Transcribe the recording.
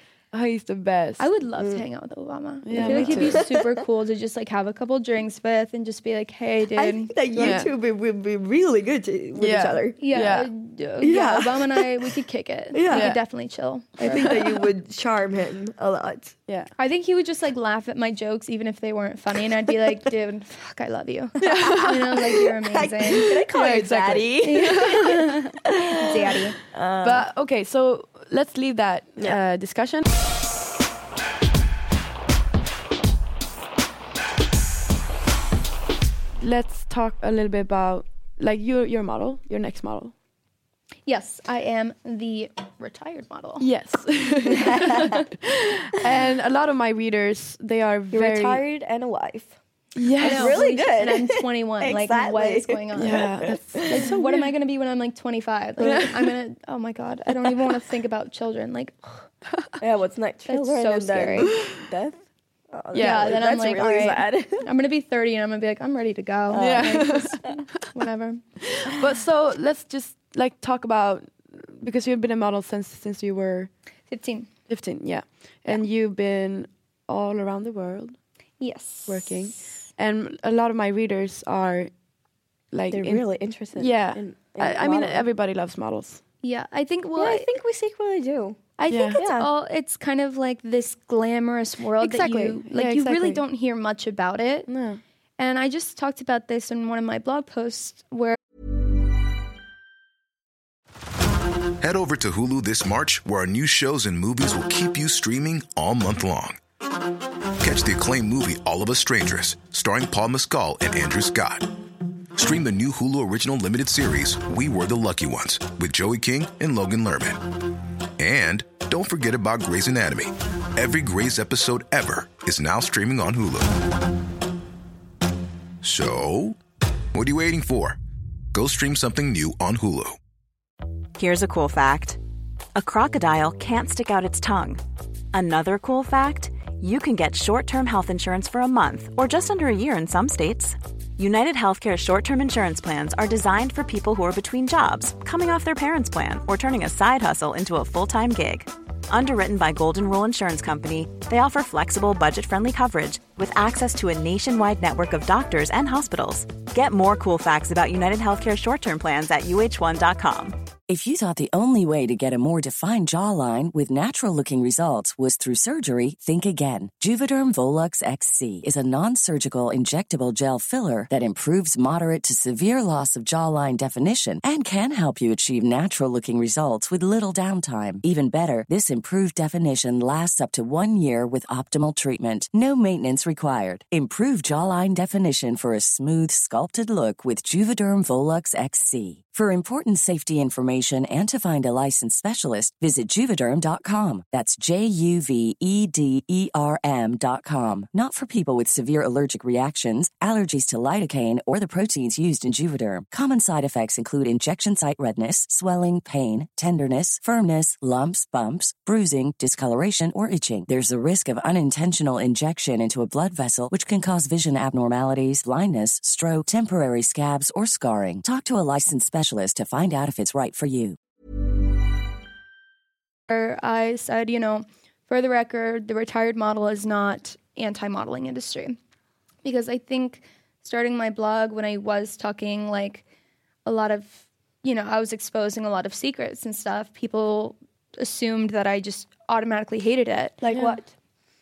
Oh, he's the best. I would love to hang out with Obama. Yeah, I feel me like he'd be super cool to just like have a couple drinks with and just be like, hey, dude. I think that you Yeah. two would, would be really good to, with Yeah. each other. yeah, Yeah. uh, yeah, Yeah. Obama and I, we could kick it. Yeah. we Yeah. could definitely chill. I think that you would charm him a lot. yeah. I think he would just like laugh at my jokes even if they weren't funny, and I'd be like, dude, fuck, I love you. you know, like you're amazing, Can I call Yeah, you exactly. daddy? daddy. but okay, so let's leave that Yeah. uh, discussion. Let's talk a little bit about like your your model, your next model. Yes, I am the retired model. Yes. and a lot of my readers, they are You're very retired and a wife. Yes. know, really good. And I'm 21. Like, what is going on? Yeah, that's, Like, so what am I gonna be when I'm like 25? Like, I'm gonna. Oh my god, I don't even want to think about children. Like, Yeah, what's next? That's Children so and scary. Death? Oh, Yeah, then I'm like, really all right. sad. I'm gonna be 30 and I'm gonna be like, I'm ready to go. Oh. Yeah. Like, just, whatever. but so let's just like talk about because you've been a model since since you were 15. 15, yeah. And you've been all around the world Yes. working. And a lot of my readers are like They're in- really interested. Yeah. In, in I, I mean everybody loves models. Yeah, I think. Well, yeah, I think we secretly do. I think it's Yeah. all. It's kind of like this glamorous world Exactly. that you Yeah, like. You really don't hear much about it. No. And I just talked about this in one of my blog posts where Head over to Hulu this March, where our new shows and movies will keep you streaming all month long. Catch the acclaimed movie All of Us Strangers, starring Paul Mescal and Andrew Scott. Stream the new Hulu original limited series We Were the Lucky Ones with Joey King and Logan Lerman. And don't forget about Grey's Anatomy. Every Grey's episode ever is now streaming on Hulu. So, what are you waiting for? Go stream something new on Hulu. Here's a cool fact a crocodile can't stick out its tongue. Another cool fact you can get short term health insurance for a month or just under a year in some states. United Healthcare short term insurance plans are designed for people who are between jobs, coming off their parents' plan, or turning a side hustle into a full time gig. Underwritten by Golden Rule Insurance Company, they offer flexible, budget friendly coverage with access to a nationwide network of doctors and hospitals. Get more cool facts about United Healthcare short term plans at uh1.com. If you thought the only way to get a more defined jawline with natural looking results was through surgery, think again. Juvederm Volux XC is a non surgical injectable gel filler that improves moderate to severe loss of jawline definition and can help you achieve natural looking results with little downtime. Even better, this improved definition lasts up to one year with optimal treatment. No maintenance required. Improve jawline definition for a smooth, sculpted look with Juvederm Volux XC. For important safety information and to find a licensed specialist, visit juvederm.com. That's J U V E D E R M.com. Not for people with severe allergic reactions, allergies to lidocaine, or the proteins used in Juvederm. Common side effects include injection site redness, swelling, pain, tenderness, firmness, lumps, bumps, bruising, discoloration, or itching. There's a risk of unintentional injection into a blood vessel, which can cause vision abnormalities, blindness, stroke, temporary scabs, or scarring. Talk to a licensed specialist to find out if it's right for you. I said, you know, for the record, the retired model is not anti-modeling industry. Because I think starting my blog when I was talking like a lot of, you know, I was exposing a lot of secrets and stuff, people assumed that I just automatically hated it. Like what?